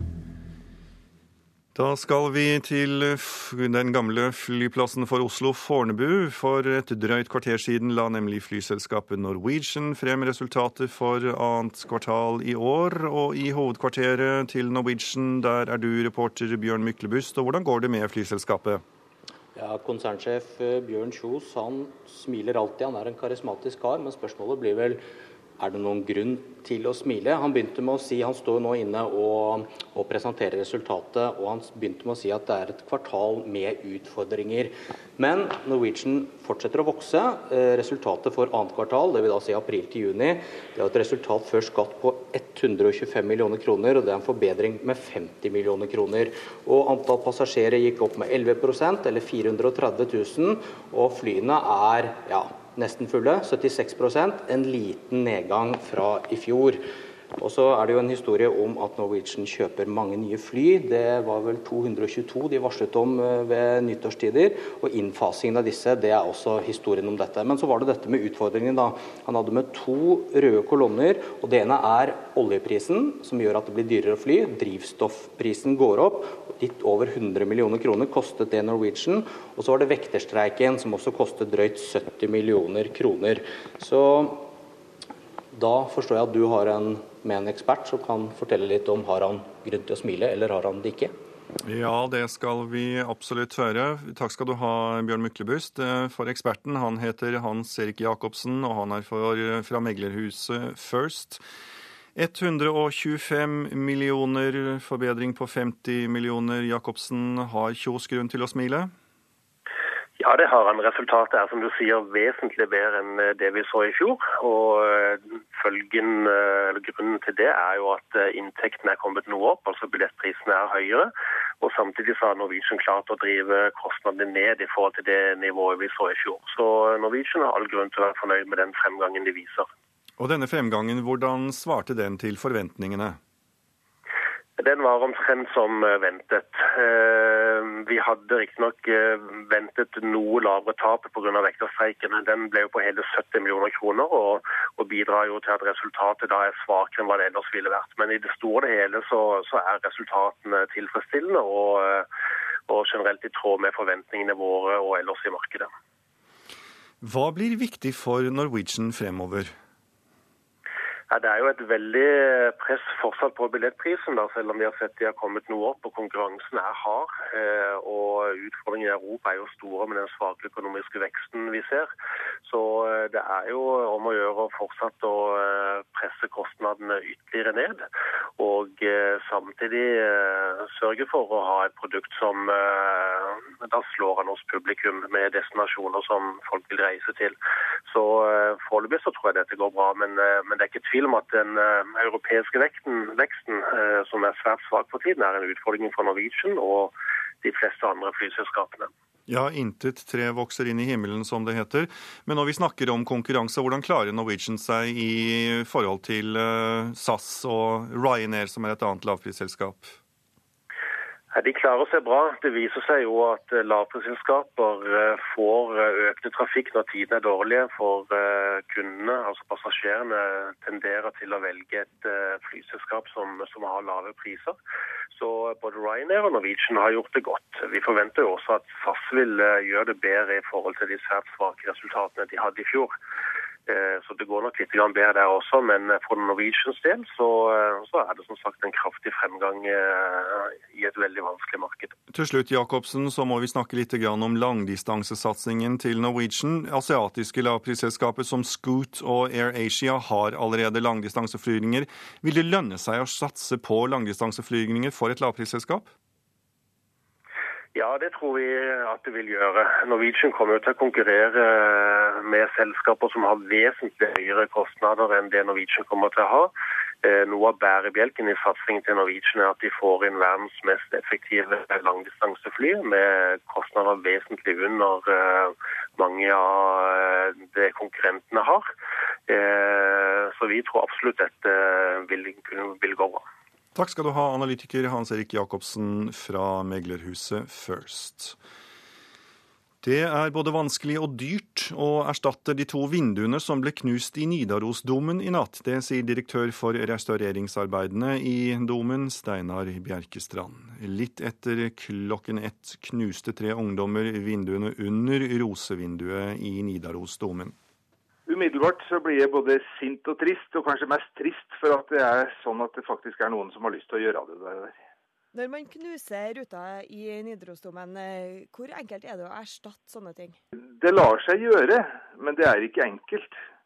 Da skal vi til den gamle flyplassen for Oslo, Fornebu. For et drøyt kvarter siden la nemlig flyselskapet Norwegian frem resultatet for annet kvartal i år. Og i hovedkvarteret til Norwegian, der er du reporter Bjørn Myklebust. Og hvordan går det med flyselskapet? Ja, Konsernsjef eh, Bjørn Kjos han smiler alltid, han er en karismatisk kar. Men spørsmålet blir vel er det noen grunn til å smile? Han begynte med å si, han står nå inne og, og, presenterer resultatet, og han begynte med å si at det er et kvartal med utfordringer. Men Norwegian fortsetter å vokse. Eh, resultatet for annet kvartal, det vil da si april til juni, det er et resultat før skatt på 125 millioner kroner, og det er en forbedring med 50 millioner kroner. Og Antall passasjerer gikk opp med 11% eller 430 000, og flyene er ja, nesten fulle, 76% en liten nedgang fra i fjor. Og så er det jo en historie om at Norwegian kjøper mange nye fly. Det var vel 222 de varslet om eh, ved nyttårstider. Og innfasingen av disse, det er også historien om dette. Men så var det dette med utfordringen, da. Han hadde med to røde kolonner. Og det ene er oljeprisen, som gjør at det blir dyrere å fly. Drivstoffprisen går opp. Litt over 100 millioner kroner kostet det Norwegian. Og så var det vekterstreiken, som også kostet drøyt 70 millioner kroner. Så da forstår jeg at du har en med en ekspert som kan fortelle litt om har han grunn til å smile, eller har han det ikke? Ja, det skal vi absolutt høre. Takk skal du ha, Bjørn Myklebust. Eh, for eksperten, han heter Hans Erik Jacobsen, og han er for, fra meglerhuset First. 125 millioner forbedring på 50 millioner. Jacobsen, har Kjos grunn til å smile? Ja, det har han. Resultatet er som du sier vesentlig bedre enn eh, det vi så i fjor. Og eh, følgen, eh, eller Grunnen til det er jo at inntektene er kommet noe opp, altså billettprisene er høyere. Og Samtidig har Norwegian klart å drive kostnadene ned i forhold til det nivået vi så i fjor. Så Norwegian har all grunn til å være fornøyd med den fremgangen de viser. Og denne fremgangen, hvordan svarte den til forventningene? Den var omtrent som eh, ventet. Eh, vi hadde riktignok eh, ventet noe lavere tap pga. vekterstreiken. Den ble jo på hele 70 millioner kroner og, bidrar jo til at resultatet da er svakere enn hva det ellers ville vært. Men i det store og hele så, er resultatene tilfredsstillende og generelt i tråd med forventningene våre og ellers i markedet. Hva blir viktig for Norwegian fremover? Ja, Det er jo et veldig press fortsatt på billettprisen, da, selv om vi har sett de har kommet noe opp. og Konkurransen er hard. Eh, og Utfordringen i Europa er jo store med den svake økonomiske veksten vi ser. Så eh, det er jo om å gjøre å fortsatt å eh, presse kostnadene ytterligere ned. Og samtidig sørge for å ha et produkt som da slår an hos publikum med destinasjoner som folk vil reise til. Så foreløpig så tror jeg dette går bra, men, men det er ikke tvil tvil om at den uh, europeiske vekten, veksten, uh, som er svært svak for tiden, er en utfordring for Norwegian og de fleste andre flyselskapene. Ja, intet tre vokser inn i himmelen, som det heter. Men når vi snakker om konkurranse, hvordan klarer Norwegian seg i forhold til uh, SAS og Ryanair, som er et annet lavprisselskap? De klarer seg bra. Det viser seg jo at eh, lavprisselskaper eh, får økende økte trafikk når tidene er dårlige. For kundene, altså passasjerene, tenderer til å velge et flyselskap som, som har lave priser. Så både Ryanair og Norwegian har gjort det godt. Vi forventer jo også at SAS vil gjøre det bedre i forhold til de svært svake resultatene de hadde i fjor. Eh, så det går nok litt bedre der også, men for Norwegians del så, eh, så, er det som sagt en kraftig fremgang eh, i et veldig vanskelig marked. Til slutt Jacobsen, så må vi snakke litt om langdistansesatsingen til Norwegian. Asiatiske lavprisselskaper som Scoot og AirAsia har allerede langdistanseflygninger. Vil det lønne seg å satse på langdistanseflygninger for et lavprisselskap? Ja, det tror vi at det vil gjøre. Norwegian kommer jo til å konkurrere med selskaper som har vesentlig høyere kostnader enn det Norwegian kommer til å ha. Eh, noe av bærebjelken i satsingen til Norwegian er at de får inn verdens mest effektive langdistansefly med kostnader vesentlig under eh, mange av eh, det konkurrentene har. Så vi tror absolutt dette vil, vil gå bra. Takk skal du ha, analytiker Hans Erik Jacobsen fra meglerhuset First. Det er både vanskelig og dyrt å erstatte de to vinduene som ble knust i Nidarosdomen i natt. Det sier direktør for restaureringsarbeidene i domen, Steinar Bjerkestrand. Litt etter klokken ett knuste tre ungdommer vinduene under rosevinduet i Nidarosdomen. Umiddelbart så blir jeg både sint og trist, og kanskje mest trist for at det er sånn at det faktisk er noen som har lyst til å gjøre det der. Når man knuser ruta i Nidarosdomen, eh, hvor enkelt er det å erstatte sånne ting? Det lar seg gjøre, men det er ikke enkelt.